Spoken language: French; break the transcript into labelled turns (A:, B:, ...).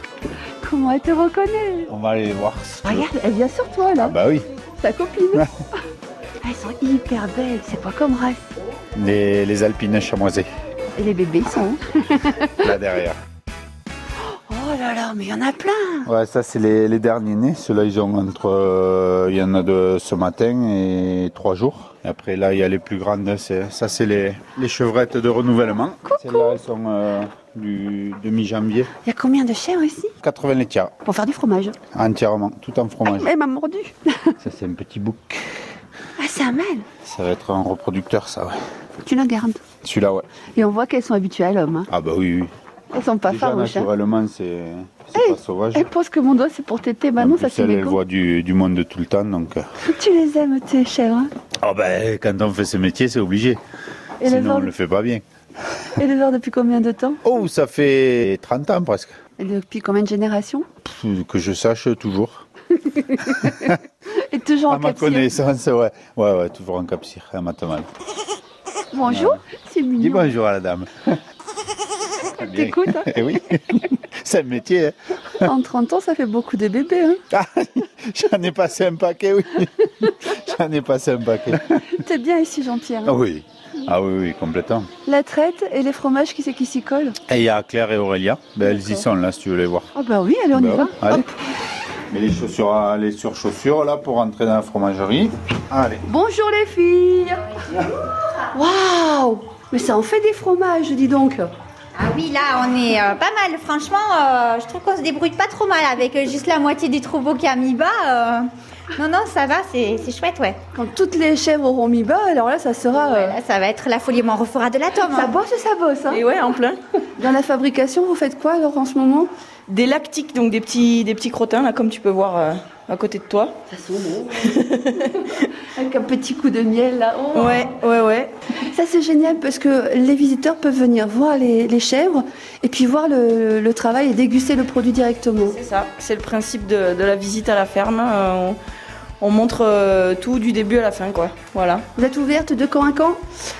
A: Comment elle te reconnaît
B: On va aller les voir.
A: Regarde, elle vient sur toi là,
B: Ah bah oui,
A: sa copine. elles sont hyper belles, c'est pas comme race.
B: les, les alpines chamoisées,
A: Et les bébés ils sont...
B: là derrière.
A: Oh là là, mais il y en a plein
B: Ouais, ça c'est les, les derniers nés. Ceux-là, ils ont entre, euh, il y en a de ce matin et trois jours. Et après là, il y a les plus grandes. c'est- Ça c'est les, les chevrettes de renouvellement. Celles-là, elles sont euh, du demi-janvier.
A: Il y a combien de chèvres ici
B: 80 laitières,
A: Pour faire du fromage. Ah,
B: entièrement, tout en fromage.
A: Elle m'a mordu
B: Ça c'est un petit bouc.
A: Ah c'est un mâle
B: Ça va être un reproducteur, ça. Ouais.
A: Tu la gardes.
B: Celui-là, ouais.
A: Et on voit qu'elles sont habituées à l'homme. hein.
B: Ah bah oui, oui.
A: Elles sont pas
B: Déjà
A: farouches. hein.
B: naturellement, c'est c'est
A: Hey,
B: pas sauvage.
A: Elle pense que mon doigt c'est pour téter, bah
B: En
A: non,
B: plus,
A: ça c'est
B: elle, elle
A: mégot.
B: voit du, du monde tout le temps, donc. euh.
A: Tu les aimes tes chèvres hein
B: Ah ben, quand on fait ce métier, c'est obligé.
A: Et les
B: Sinon, on
A: voir-
B: le fait pas bien.
A: et les voir depuis combien de temps
B: Oh, ça fait 30 ans presque.
A: Et Depuis combien de générations
B: Pff, Que je sache, toujours.
A: Et toujours
B: À
A: en
B: ma
A: capsule.
B: connaissance, ouais. Ouais, ouais, toujours en capsir, à ma tomate.
A: Bonjour, c'est
B: Dis
A: mignon.
B: bonjour à la dame. Bien.
A: T'écoutes, hein
B: Eh oui, c'est un métier. hein.
A: en 30 ans ça fait beaucoup de bébés. Hein
B: Ah, J'en ai passé un paquet, oui. J'en ai passé un paquet.
A: T'es bien ici Jean-Pierre.
B: Ah
A: hein
B: oui, ah oui, oui, complètement.
A: La traite et les fromages, qui c'est qui s'y colle
B: Et il y a Claire et Aurélia. Ben, elles y
A: D'accord.
B: sont là, si tu veux les voir.
A: Ah bah oui, allez on
B: Ben,
A: y va.
B: allez.
A: Hop.
B: Et les chaussures, à- les surchaussures, là, pour entrer dans la fromagerie. Allez.
A: Bonjour les filles Waouh Mais ça en fait des fromages, dis donc
C: Ah oui, là, on est euh, pas mal. Franchement, euh, je trouve qu'on se débrouille pas trop mal avec euh, juste la moitié du troupeau qui a mis bas. euh. Non, non, ça va, c'est c'est chouette, ouais.
A: Quand toutes les chèvres auront mis bas, alors là ça sera...
C: Ouais,
A: euh,
C: là, ça va être la folie, mais on refera de la tome.
A: Ça
C: hein.
A: bosse, ça bosse hein
D: Et ouais, en plein.
A: Dans la fabrication, vous faites quoi alors en ce moment
D: Des lactiques, donc des petits, des petits crottins, là, comme tu peux voir euh, à côté de toi.
A: Avec un petit coup de miel là. Oh.
D: Ouais, ouais, ouais.
A: Ça c'est génial parce que les visiteurs peuvent venir voir les, les chèvres et puis voir le, le travail et déguster le produit directement.
D: C'est ça, c'est le principe de, de la visite à la ferme. euh, on, on montre euh, tout du début à la fin, quoi. Voilà.
A: Vous êtes ouverte de camp à camp